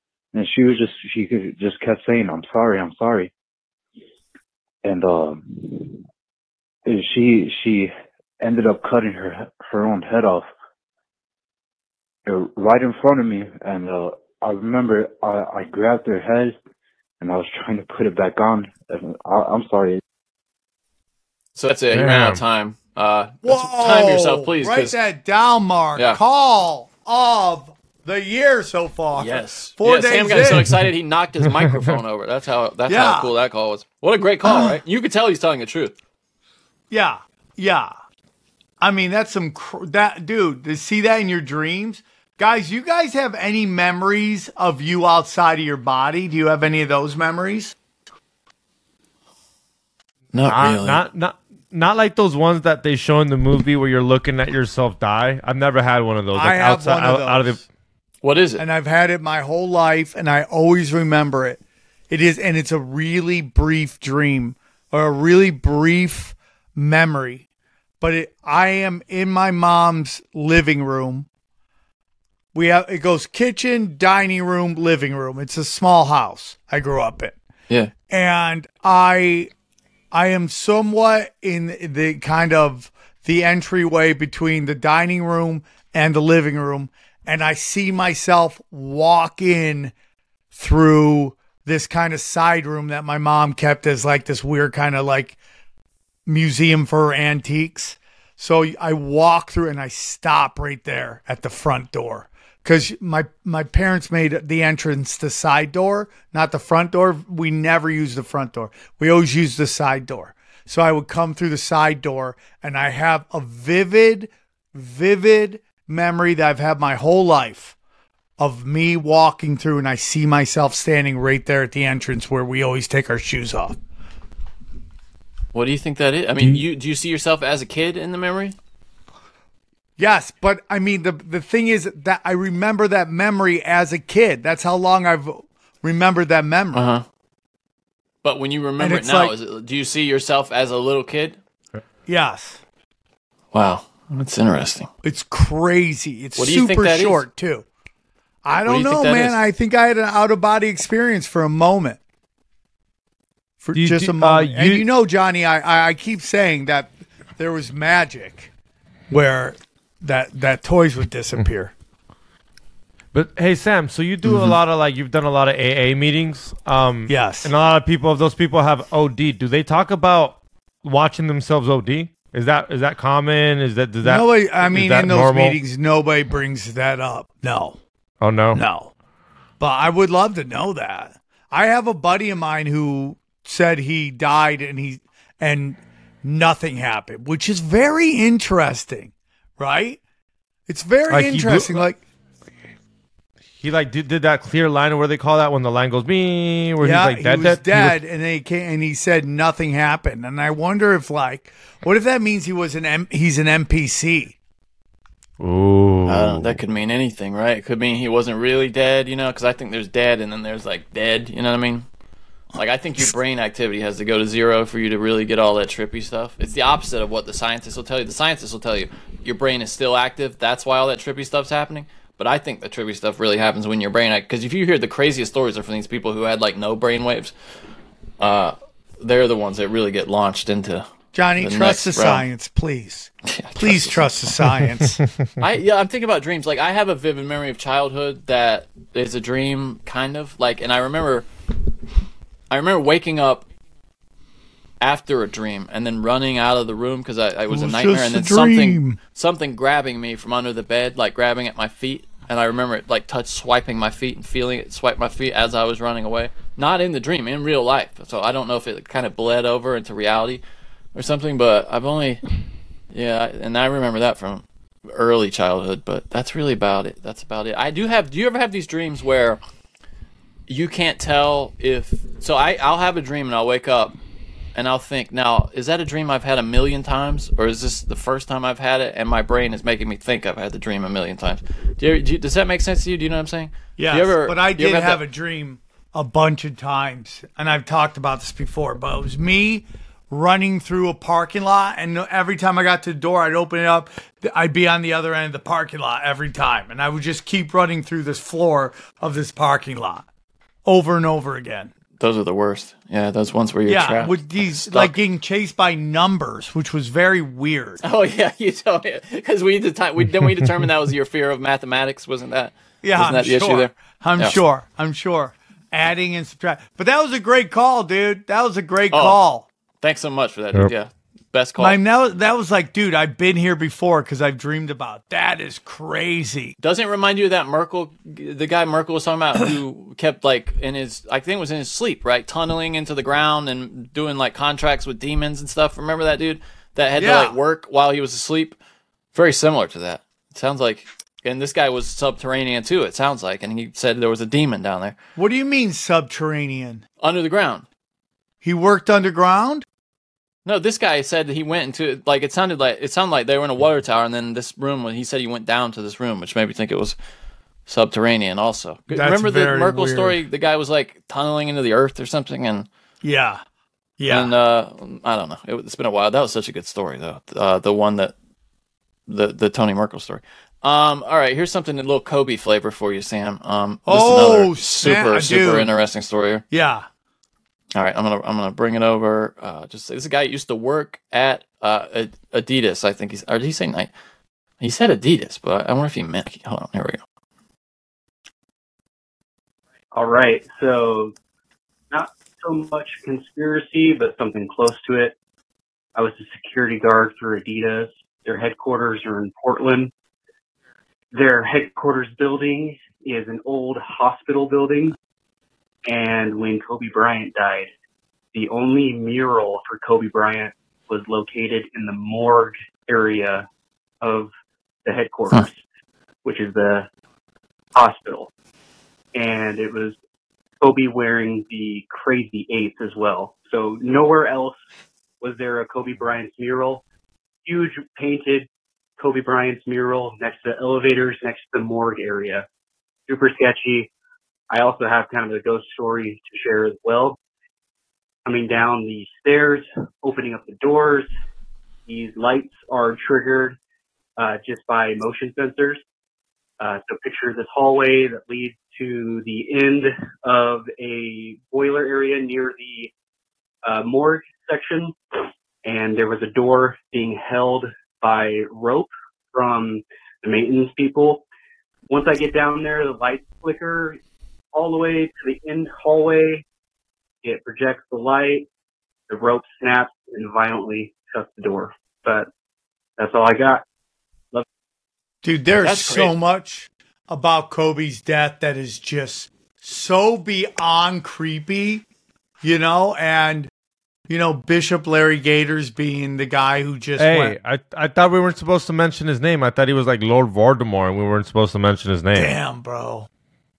And she was just, she just kept saying, I'm sorry, I'm sorry. And, um, she, she ended up cutting her, her own head off uh, right in front of me. And, uh, I remember I, I grabbed her head and I was trying to put it back on. And I, I'm sorry. So that's it. You ran out of time. Uh, let's time yourself, please. Write 'cause- that down, Mark. Yeah. Call of the year so far. Yes. Four yeah, days Sam got in. so excited he knocked his microphone over. That's how. That's Yeah. how cool that call was. What a great call, right? You could tell he's telling the truth. Yeah. Yeah. I mean, that's some cr- that dude. To see that in your dreams, guys. You guys have any memories of you outside of your body? Do you have any of those memories? Not Not, really. not not not like those ones that they show in the movie where you're looking at yourself die. I've never had one of those. Like I have outside, one of out, out of those. the. what is it? and I've had it my whole life, and I always remember it. It is, and it's a really brief dream or a really brief memory. But it, I am in my mom's living room. We have it goes kitchen, dining room, living room. It's a small house I grew up in Yeah. and I I am somewhat in the kind of the entryway between the dining room and the living room and I see myself walk in through this kind of side room that my mom kept as like this weird kind of like museum for antiques. So I walk through and I stop right there at the front door because my my parents made the entrance the side door, not the front door. We never used the front door. We always used the side door. So I would come through the side door and I have a vivid, vivid memory that I've had my whole life of me walking through and I see myself standing right there at the entrance where we always take our shoes off. What do you think that is? I mean, you do you see yourself as a kid in the memory? Yes, but I mean the the thing is that I remember that memory as a kid. That's how long I've remembered that memory. Uh huh. But when you remember it now, like- is it, do you see yourself as a little kid? Yes. Wow, that's interesting. It's crazy. It's What do you think super that is? short too. I do don't you think know, man. is? I think I had an out of body experience for a moment. For you- just do- a moment. uh, and you- you know, Johnny, I, I I keep saying that there was magic where that that toys would disappear. But hey, Sam. So you do a lot of like you've done a lot of AA meetings. Um, Yes. And a lot of people, if those people have OD, do they talk about watching themselves OD? Is that is that common? Is that does that? nobody, I mean, that in those normal? meetings, nobody brings that up. No. Oh no. No. But I would love to know that. I have a buddy of mine who said he died and he and nothing happened, which is very interesting, right? It's very Like he blew- interesting. like He like did, did that clear line or what do they call that when the line goes me where yeah, he's like dead he was dead. dead, and they he came, and he said nothing happened. And I wonder if like, what if that means he was an M- he's an NPC? Ooh. I that could mean anything, right? It could mean he wasn't really dead, you know, because I think there's dead and then there's like dead, you know what I mean? Like, I think your brain activity has to go to zero for you to really get all that trippy stuff. It's the opposite of what the scientists will tell you. The scientists will tell you your brain is still active. That's why all that trippy stuff's happening. But I think the trippy stuff really happens when your brain, because if you hear the craziest stories are from these people who had like no brain waves, uh, they're the ones that really get launched into Johnny, the trust the realm. science, please. please trust the science. I yeah, I'm thinking about dreams. Like I have a vivid memory of childhood that is a dream, kind of like, and I remember, I remember waking up after a dream and then running out of the room because I, I was It a nightmare, and then something something grabbing me from under the bed, like grabbing at my feet, and I remember it like touch swiping my feet and feeling it swipe my feet as I was running away. Not in the dream, in real life. So I don't know if it kind of bled over into reality or something, but I've only yeah, and I remember that from early childhood, but that's really about it. That's about it. I do have. Do you ever have these dreams where you can't tell if? So I, I'll have a dream and I'll wake up and I'll think, now is that a dream I've had a million times, or is this the first time I've had it? And my brain is making me think I've had the dream a million times. Do you, do you- does that make sense to you? Do you know what I'm saying? Yes, Do you ever- but I did have that- a dream a bunch of times, and I've talked about this before. But it was me running through a parking lot, and every time I got to the door, I'd open it up. I'd be on the other end of the parking lot every time, and I would just keep running through this floor of this parking lot over and over again. Those are the worst. Yeah, those ones where you're yeah, trapped. with these stuck. like getting chased by numbers, which was very weird. Oh yeah, you told me because we deti- we then we determined that was your fear of mathematics, wasn't that? Yeah, wasn't I'm that the sure. issue there? I'm Yeah. sure. I'm sure. Adding and subtract, but that was a great call, dude. That was a great Oh, call. Thanks so much for that, dude. Yeah, best call. My, that, that was like, dude, I've been here before because I've dreamed about. That is crazy. Doesn't it remind you of that Merkel, the guy Merkel was talking about, who kept like in his, I think it was in his sleep, right, tunneling into the ground and doing like contracts with demons and stuff. Remember that dude that had Yeah. to like work while he was asleep? Very similar to that. It sounds like, and this guy was subterranean too. It sounds like, and he said there was a demon down there What do you mean subterranean? under the ground. He worked underground? No, this guy said that he went into like it sounded like it sounded like they were in a water tower, and then this room. When he said he went down to this room, which made me think it was subterranean. Also, That's remember the Merkel weird. story? The guy was like tunneling into the earth or something, and Yeah. Yeah. and uh, I don't know. It, it's been a while. That was such a good story, though. Uh, the one that the the Tony Merkel story. Um, all right, here's something a little Kobe flavor for you, Sam. Um, Oh, another Sam- super super dude. interesting story. Yeah. All right, I'm gonna I'm gonna bring it over. Uh, just this guy used to work at uh, Adidas. I think he's or did he say Nike? He said Adidas, but I wonder if he meant. Hold on, here we go. All right, so not so much conspiracy, but something close to it. I was a security guard for Adidas. Their headquarters are in Portland. Their headquarters building is an old hospital building. And when Kobe Bryant died, the only mural for Kobe Bryant was located in the morgue area of the headquarters, which is the hospital. And it was Kobe wearing the crazy eight as well. So nowhere else was there a Kobe Bryant's mural. Huge painted Kobe Bryant's mural next to the elevators, next to the morgue area. Super sketchy. I also have kind of a ghost story to share as well. Coming down the stairs, opening up the doors, these lights are triggered uh, just by motion sensors. Uh, so picture this hallway that leads to the end of a boiler area near the uh, morgue section, and there was a door being held by rope from the maintenance people. Once I get down there, the lights flicker all the way to the end hallway. It projects the light. The rope snaps and violently shuts the door. But that's all I got. Love. Dude, there's That's so great. much about Kobe's death that is just so beyond creepy, you know, and you know, Bishop Larry Gaiters being the guy who just Hey, went I I thought we weren't supposed to mention his name. I thought he was like Lord Voldemort, and we weren't supposed to mention his name. Damn, bro.